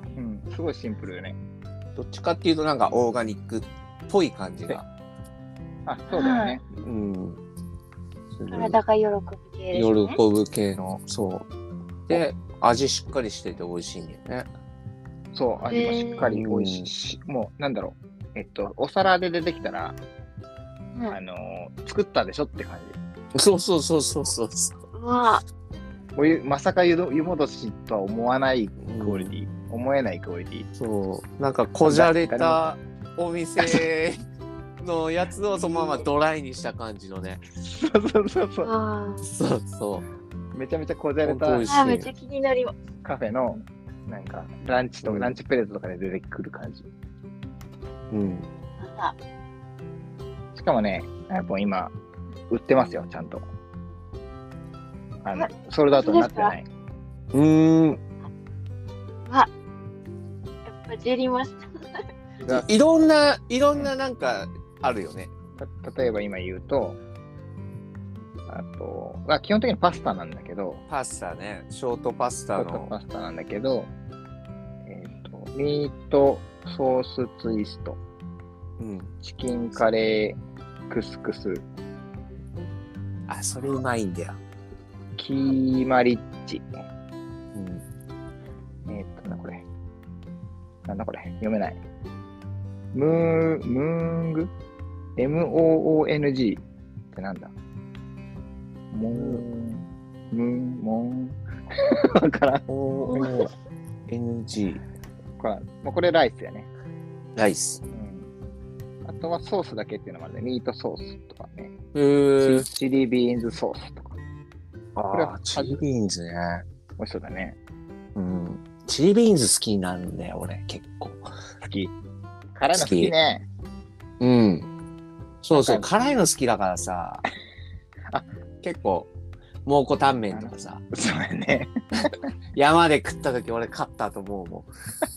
うん、すごいシンプルよね。どっちかっていうとなんかオーガニックっぽい感じが。あ、そうだよね。うん。すごい体が喜ぶ系ですね。喜ぶ系の、そう。で、味しっかりしてて美味しいんだよね。そう、味もしっかり美味しいし、もう、なんだろう、えっと、お皿で出てきたら、うんあのー作ったでしょって感じ。そうそうそうそうそうそう。わお湯まさか湯ど湯戻しとは思わないうクオリティ、思えないクオリティ。 そうなんかこじゃれたお店のやつをそのままドライにした感じのね。そうそうそうそう。わ そうそう。めちゃめちゃこじゃれ本当た美味しいあ、めっちゃ気になります。カフェの、なんか、ランチと、うんランチプレートとかで出てくる感じ。うん。あしかもね、やっぱ今、売ってますよ、ちゃんと。あのあ、ソールドアウトになってない。うーん。やっぱジェリーマスター。いろんないろんななんかあるよね。た例えば今言うと、あと、まあ、基本的にパスタなんだけど、パスタねショートパスタホットのパスタなんだけど、えっ、と、ミートソースツイスト、うん。チキンカレークスクス、あそれうまいんだよ。キーマリッチ。うん。えーっとな、これ。なんだこれ。読めない。ムー、ムーング ?M-O-O-N-G ってなんだモーン、ムーン、モーン。 わからん。おー NG わからん。もうこれライスやね。ライスう。ん。あとはソースだけっていうのもあるね。ミートソースとかね。うーん。チチリビーンズソースとか。れあはーチリビーンズね。美味しそうだね。うん。チリビーンズ好きになるんだよ俺結構。好き。辛いの好きね。うん。そうそう、なんか辛いの好きだからさ。あ結構、蒙古タンメンとかさ、そうやね。山で食った時俺勝ったと思う もん。